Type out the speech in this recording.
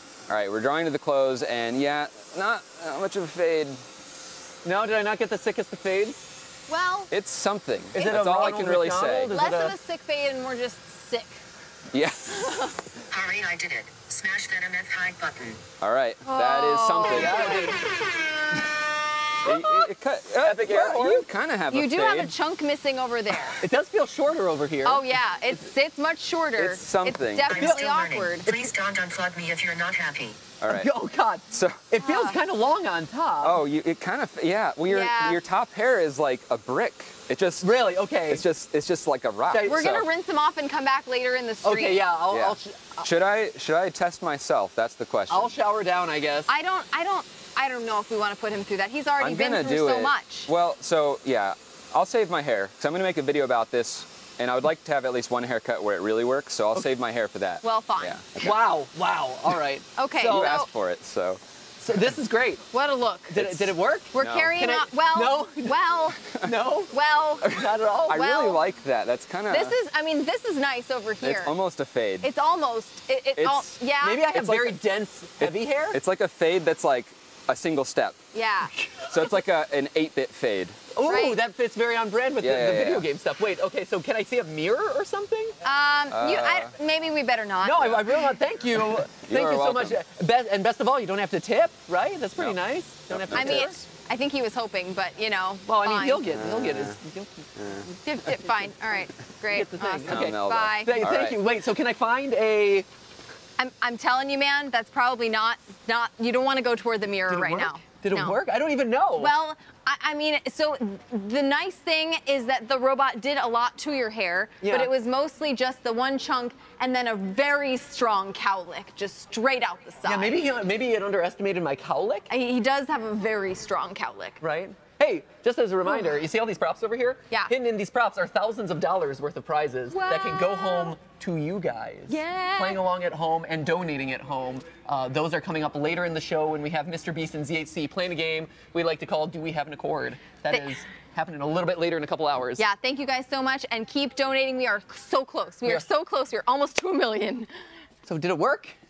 All right, we're drawing to the close, and yeah, not, not much of a fade. No, did I not get the sickest of fades? Well, It's something. Is it That's a all I can really McDonald? say. Is less a- of a sick fade and more just sick. Yeah. Hurry, I did it. Smash that MF hide button. All right, that is Oh. something. Yeah, dude. It, it, it cut, uh, Epic air well, horn? You kind of have You a do fade. have a chunk missing over there. It does feel shorter over here. Oh yeah, it's it's much shorter. It's something. It's I'm definitely still awkward. learning. Please don't unplug me if you're not happy. All right. Oh God. So, It feels Ah. kind of long on top. oh, you it kind of yeah. Well, your Yeah. your top hair is like a brick. It just Really? Okay. It's just it's just like a rock. Okay, We're So, gonna rinse them off and come back later in the stream. Okay, yeah. I'll, Yeah. I'll, sh- Should I should I test myself? That's the question. I'll shower down, I guess. I don't I don't I don't know if we want to put him through that. He's already I'm been gonna through do so it. much. Well, so yeah, I'll save my hair because I'm gonna make a video about this, and I would like to have at least one haircut where it really works. So I'll save my hair for that. Well, fine. Yeah. Wow. Wow. All right. Okay, So, You asked for it, so so this is great. What a look. Did it, did it work? We're No. carrying Can on. Well, No? well, No. well. Not at all. I really like that. That's kind of. This is. I mean, this is nice over here. It's almost a fade. It's almost. It, it all, It's- yeah. Maybe I have It's like very a- dense, heavy hair. It's like a fade that's like a single step. Yeah. So it's like a, an 8-bit fade. Oh, right. that fits very on brand with Yeah, the, the yeah, video yeah. game stuff. Wait, okay, so can I see a mirror or something? Um. you. I, Uh, maybe we better not. no, I, I really want. Thank you. thank are you so much. Best, and best of all, you don't have to tip, right? That's pretty No. nice. Don't have to I tip. mean, I think he was hoping, but you know. well, I mean, he'll get, he'll get his. He'll, Dip, dip, fine. All right. Great. Get the. Awesome. Okay. No, no, Bye. thank All thank right. you. Wait, so can I find a? I'm, I'm telling you, man, that's probably not not. You don't want to go toward the mirror it right work? now. Did it No. work? I don't even know. Well, I, I mean, so the nice thing is that the robot did a lot to your hair, but it was mostly just the one chunk and then a very strong cowlick, just straight out the side. yeah, maybe he maybe he had underestimated my cowlick. He he does have a very strong cowlick. right? Hey, just as a reminder, you see all these props over here? Yeah. Hidden in these props are thousands of dollars worth of prizes that can go home to you guys. Yeah. Playing along at home and donating at home. Uh, those are coming up later in the show when we have MrBeast and ZHC playing a game we like to call Do We Have an Accord? That Th- is happening a little bit later in a couple hours. Yeah, thank you guys so much and keep donating. We are so close. We are are- so close. We're almost to a million. So did it work?